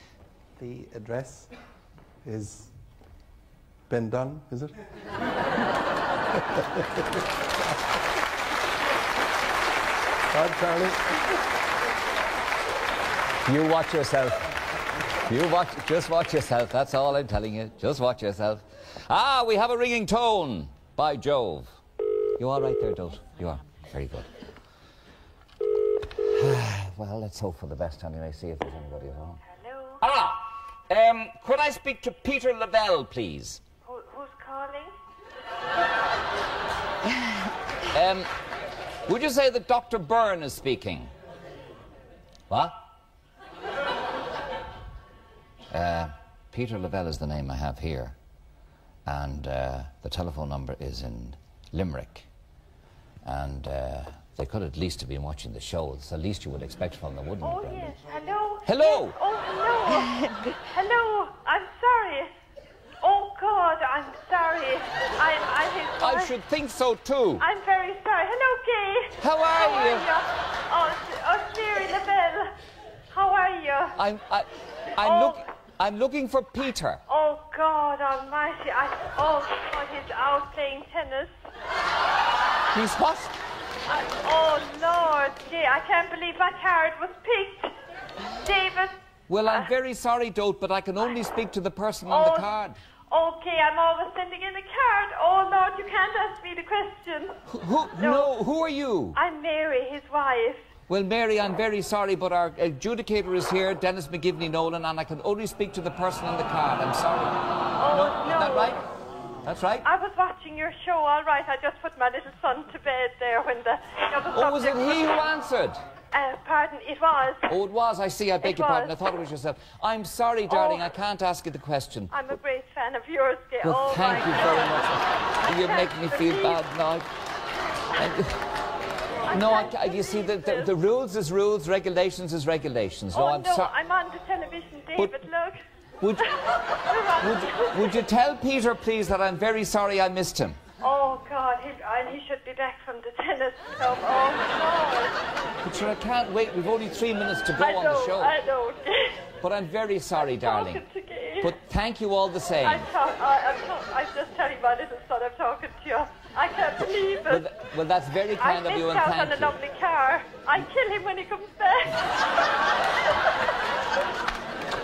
The address is Ben Dunne, is it? Right, Charlie? You watch yourself. You watch, just watch yourself. That's all I'm telling you. Just watch yourself. Ah, we have a ringing tone. By Jove. You all right there, Dot? You are. Very good. well, let's hope for the best anyway. See if there's anybody at home. Hello. Ah, um, could I speak to Peter Lavelle, please? Who, who's calling? Um, would you say that Dr. Byrne is speaking? What? Uh, Peter Lavelle is the name I have here. And uh, the telephone number is in Limerick. And uh, they could at least have been watching the show. It's the least you would expect from them, wouldn't Oh, Brendan? yes. Hello. Hello. Yes. Oh, hello. hello. I'm sorry. Oh, God, I'm sorry. I'm, I'm his I should think so too. I'm very sorry. Hello, Kay. How are How you? are you? Oh, oh, Siri Lavelle. How are you? I'm, I, I'm, Oh. look, I'm looking for Peter. Oh, God almighty. I, oh, God, he's out playing tennis. He's what? I, oh, Lord. Gee, I can't believe my card was picked. David. Well, I'm Uh, very sorry, Dote, but I can only speak to the person on the card. Okay, I'm always sending in a card. Oh, Lord, you can't ask me the question. Who, who, no. No. who are you? I'm Mary, his wife. Well, Mary, I'm very sorry, but our adjudicator is here, Dennis McGivney Nolan, and I can only speak to the person on the card. I'm sorry. Oh, Is that right? That's right. I was watching your show, all right. I just put my little son to bed there when the. You know, the Oh, was it he who answered? Uh, pardon, it was. Oh, it was. I see. I beg It your pardon. I thought it was yourself. I'm sorry, darling. Oh. I can't ask you the question. I'm a great fan of yours, Gay. Well, oh, thank you God. very much. You make me feel bad now. And- no, I, you see, the, the, the rules is rules, regulations is regulations. No, Oh, I'm no, sorry. I'm on the television, David, look. Would, would, would you tell Peter, please, that I'm very sorry I missed him? Oh, God, he, and he should be back from the tennis club. Oh, But sure, I can't wait. We've only three minutes to go I on know, the show. I know. But I'm very sorry, darling. To Gay. But thank you all the same. I'm, I, I'm, I'm just telling my little son I'm talking to you. I can't believe Well, it. th- well, that's very I kind of missed you, and out on thank a lovely car. I kill him when he comes back.